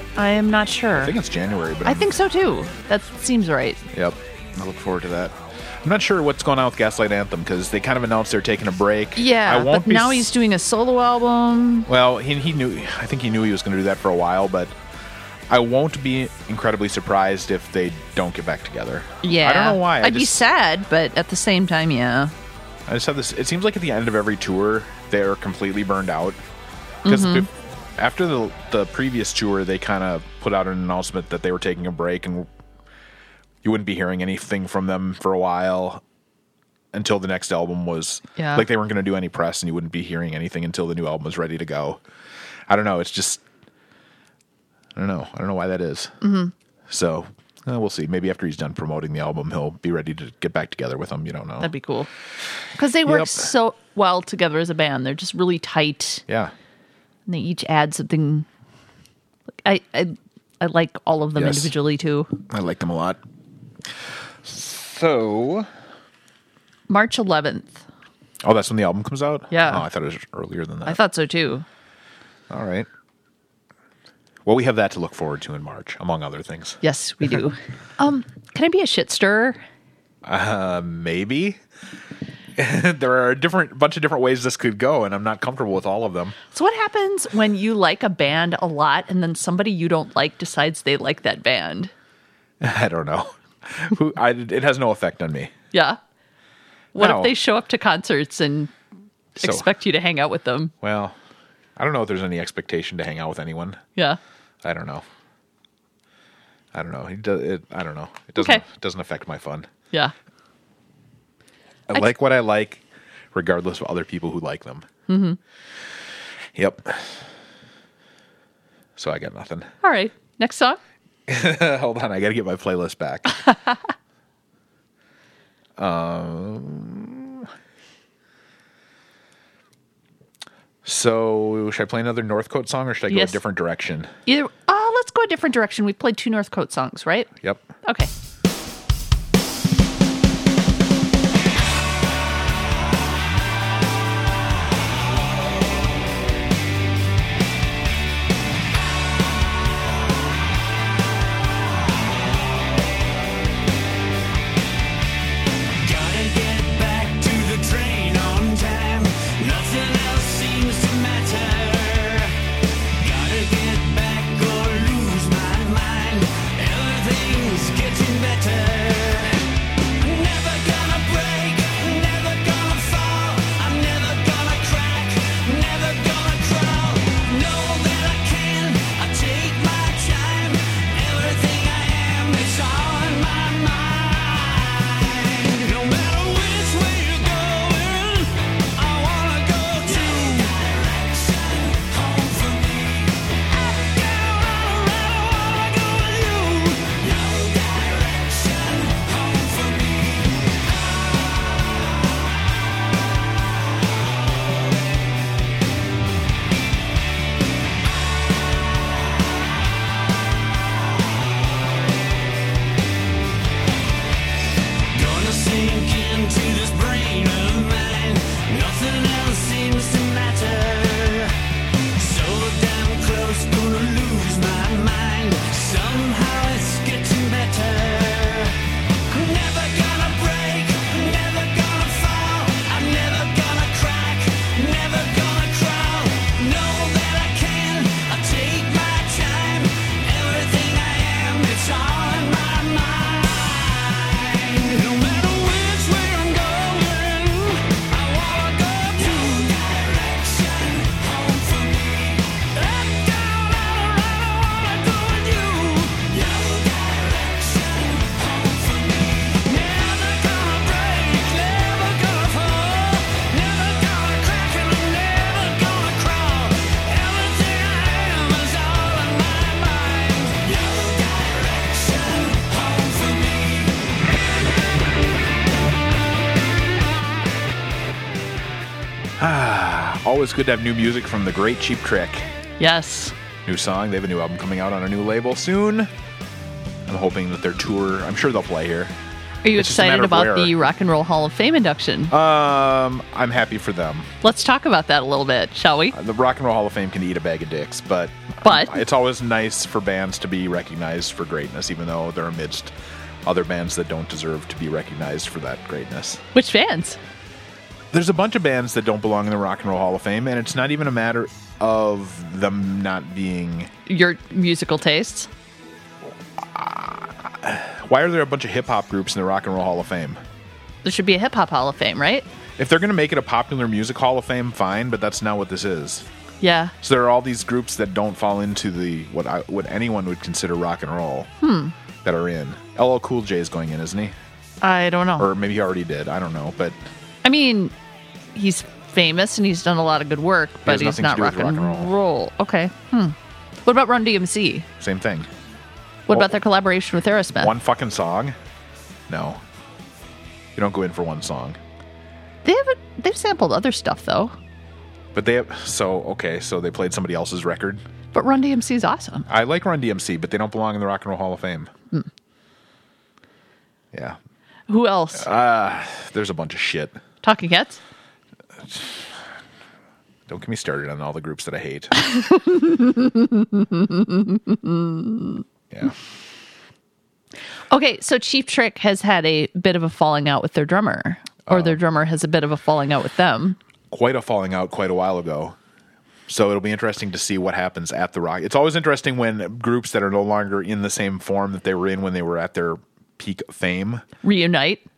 I am not sure. I think it's January, but I I'm- think so too. That seems right. Yep. I look forward to that. I'm not sure what's going on with Gaslight Anthem because they kind of announced they're taking a break. Yeah. I won't but be now s- he's doing a solo album. Well, he, he knew. I think he knew he was going to do that for a while, but I won't be incredibly surprised if they don't get back together. Yeah. I don't know why. I'd I be just, sad, but at the same time, yeah. I just have this. It seems like at the end of every tour, they're completely burned out because Mm-hmm. after the the previous tour, they kind of put out an announcement that they were taking a break, and you wouldn't be hearing anything from them for a while. until the next album was Yeah. like they weren't going to do any press and you wouldn't be hearing anything until the new album was ready to go. I don't know. It's just I don't know. I don't know why that is. Mm-hmm. So uh, we'll see. Maybe after he's done promoting the album, he'll be ready to get back together with them. You don't know. That'd be cool. Because they work Yep. so well together as a band. They're just really tight. yeah. And they each add something. I I, I like all of them Yes. individually too. I like them a lot. So March 11th. Oh, that's when the album comes out? Yeah. Oh, I thought it was earlier than that. I thought so too. All right. Well, we have that to look forward to in March, among other things. Yes, we do. um, can I be a shit stirrer? Maybe. there are a different bunch of different ways this could go, and I'm not comfortable with all of them. So what happens when you like a band a lot and then somebody you don't like decides they like that band? I don't know. Who I, it has no effect on me. Yeah. What No. if they show up to concerts and So, expect you to hang out with them? well, I don't know if there's any expectation to hang out with anyone. Yeah. I don't know. I don't know. It, do, it I don't know. It doesn't Okay. doesn't affect my fun. Yeah. I, like what I like, regardless of other people who like them. Mm-hmm. Yep. So I got nothing. All right. Next song? Hold on, I got to get my playlist back. um, so should I play another Northcote song, or should I go Yes. a different direction? Either oh, let's go a different direction. We've played two Northcote songs, right? Yep. Okay. Gotta get back to the train on time. Nothing else seems to matter. Gotta get back or lose my mind. Everything's getting better. Never gonna break, never gonna fall. I'm never gonna crack, never gonna crawl. Know that I can, I take my time. Everything I am is on my mind. No matter which way you're going, I wanna go to direction home for me. Up, down, all around, I wanna go with you. No direction home for me. Gonna sink into this brain of mine. Nothing else seems to matter. So damn close, gonna lose my mind. Somehow it's getting better. Never gonna break, never gonna fall. I'm never gonna crack, never gonna crawl. Know that I can, I take my time. Everything I am, it's on my mind. No matter which way I'm going, I wanna go to direction home for me. Up, down, all around, I wanna go with you. No direction home for me. Never gonna break, never gonna fall, never gonna crack, and I'm never gonna crawl. Everything I am is all in my mind. No direction home for me. Always good to have new music from the Great Cheap Trick. Yes. New song. They have a new album coming out on a new label soon. I'm hoping that their tour. I'm sure they'll play here. Are you It's just a matter excited of about where. the Rock and Roll Hall of Fame induction? Um, I'm happy for them. Let's talk about that a little bit, shall we? The Rock and Roll Hall of Fame can eat a bag of dicks, but But- it's always nice for bands to be recognized for greatness, even though they're amidst other bands that don't deserve to be recognized for that greatness. Which bands? There's a bunch of bands that don't belong in the Rock and Roll Hall of Fame, and it's not even a matter of them not being. Your musical tastes? Why are there a bunch of hip hop groups in the Rock and Roll Hall of Fame? There should be a hip hop hall of fame, right? If they're going to make it a popular music hall of fame, fine, but that's not what this is. Yeah. So there are all these groups that don't fall into the what I, what anyone would consider rock and roll that are in. LL Cool J is going in, isn't he? I don't know. or maybe he already did. I don't know, but I mean, he's famous and he's done a lot of good work, but has he's nothing not to do rock with and, rock and roll. Okay. Hmm. What about Run DMC? same thing. What Well- about their collaboration with Aerosmith? One fucking song? No. You don't go in for one song. They haven't. They've sampled other stuff though. But they have, so okay, so they played somebody else's record. But Run DMC is awesome. I like Run DMC, but they don't belong in the Rock and Roll Hall of Fame. Yeah. Who else? Uh, There's a bunch of shit. Talking Heads. Don't get me started on all the groups that I hate. yeah. Okay, so Chief Trick has had a bit of a falling out with their drummer, or Oh. their drummer has a bit of a falling out with them. quite a falling out quite a while ago. So it'll be interesting to see what happens at the Rock. It's always interesting when groups that are no longer in the same form that they were in when they were at their peak fame. Reunite